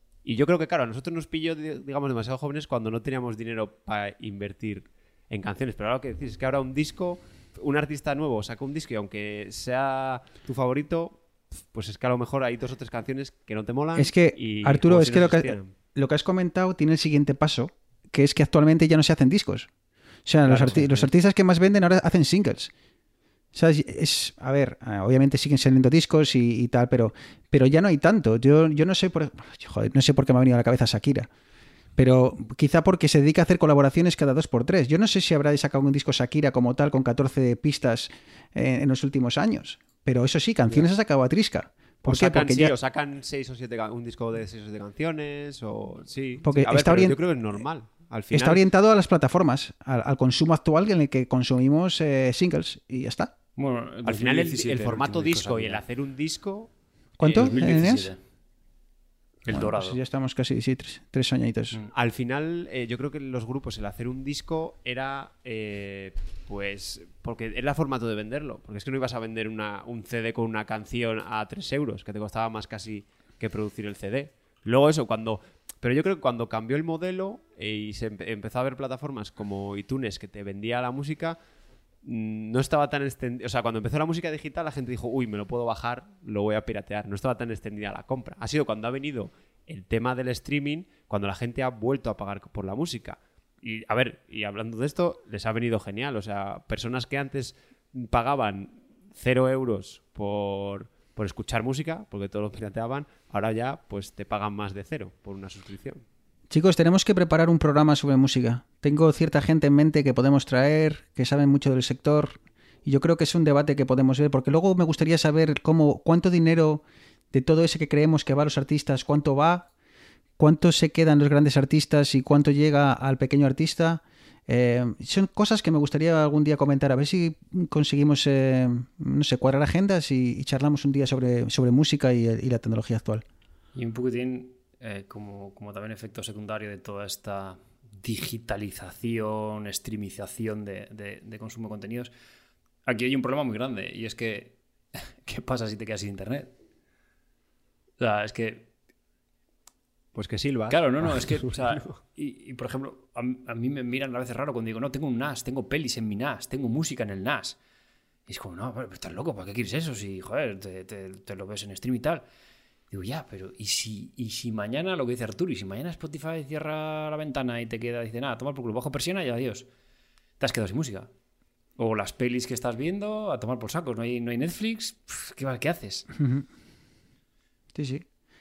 Y yo creo que, claro, a nosotros nos pilló, di- digamos, demasiado jóvenes cuando no teníamos dinero para invertir en canciones. Pero ahora lo que decís es que ahora un disco, un artista nuevo saca un disco y aunque sea tu favorito, pues es que a lo mejor hay dos o tres canciones que no te molan. Es que, y- Arturo, es si que no lo que, lo que has comentado tiene el siguiente paso, que es que actualmente ya no se hacen discos. O sea, los, Claro, arti- sí, los artistas que más venden ahora hacen singles. O sea, es- a ver, eh, obviamente siguen saliendo discos y, y tal, pero, pero ya no hay tanto. Yo, yo no sé por, joder, no sé por qué me ha venido a la cabeza Shakira. Pero quizá porque se dedica a hacer colaboraciones cada dos por tres. Yo no sé si habrá sacado un disco Shakira como tal con 14 pistas eh, en los últimos años. Pero eso sí, canciones ha sacado a Trisca. ¿Por O qué? sacan, Porque sí, ya, o sacan seis o siete, un disco de seis o siete canciones, o sí. Porque sí. A ver, está orient- yo creo que es normal. Al final, Está orientado a las plataformas, al, al consumo actual en el que consumimos eh, singles y ya está. Bueno, al final el, 2017, el formato disco y el hacer un disco ¿Cuánto? Eh, Eneas? 2017. El Bueno, dorado. pues ya estamos casi, sí, tres, tres añitos. Mm. Al final, eh, yo creo que los grupos, el hacer un disco era, eh, pues, porque era formato de venderlo. Porque es que no ibas a vender una- un CD con una canción a 3 euros, que te costaba más casi que producir el CD. Luego eso, cuando... Pero yo creo que cuando cambió el modelo eh, y se empe- empezó a ver plataformas como iTunes que te vendía la música, no estaba tan extendida. O sea, cuando empezó la música digital, la gente dijo, uy, me lo puedo bajar, lo voy a piratear. No estaba tan extendida la compra. Ha sido cuando ha venido el tema del streaming, cuando la gente ha vuelto a pagar por la música. Y a ver, y hablando de esto, les ha venido genial. O sea, personas que antes pagaban cero euros por, por escuchar música, porque todos lo pirateaban, ahora ya pues te pagan más de cero por una suscripción. Chicos, tenemos que preparar un programa sobre música. Tengo cierta gente en mente que podemos traer, que saben mucho del sector, y yo creo que es un debate que podemos ver, porque luego me gustaría saber cómo, cuánto dinero de todo ese que creemos que va a los artistas, cuánto va, cuánto se quedan los grandes artistas y cuánto llega al pequeño artista. Eh, son cosas que me gustaría algún día comentar, a ver si conseguimos, eh, no sé, cuadrar agendas y, charlamos un día sobre, sobre música y, y la tecnología actual. Y un poquitín eh, como, como también efecto secundario de toda esta digitalización, streamización de, de- de consumo de contenidos, aquí hay un problema muy grande y es que, ¿qué pasa si te quedas sin internet? O sea, es que Pues que silbas. Claro, no, no, es que, o sea, y, y, por ejemplo, a, a mí me miran a veces raro cuando digo, no, tengo un NAS, tengo pelis en mi NAS, tengo música en el NAS. Y es como, no, pero estás loco, ¿para qué quieres eso? Si, joder, te, te- te lo ves en stream y tal. Digo, ya, pero ¿y si, ¿y si mañana, lo que dice Arturo, y si mañana Spotify cierra la ventana y te queda, dice, nada, toma por culo, bajo persiana y adiós? Te has quedado sin música. O las pelis que estás viendo, a tomar por sacos, no hay, no hay Netflix, ¿qué, ¿qué haces? Sí, sí.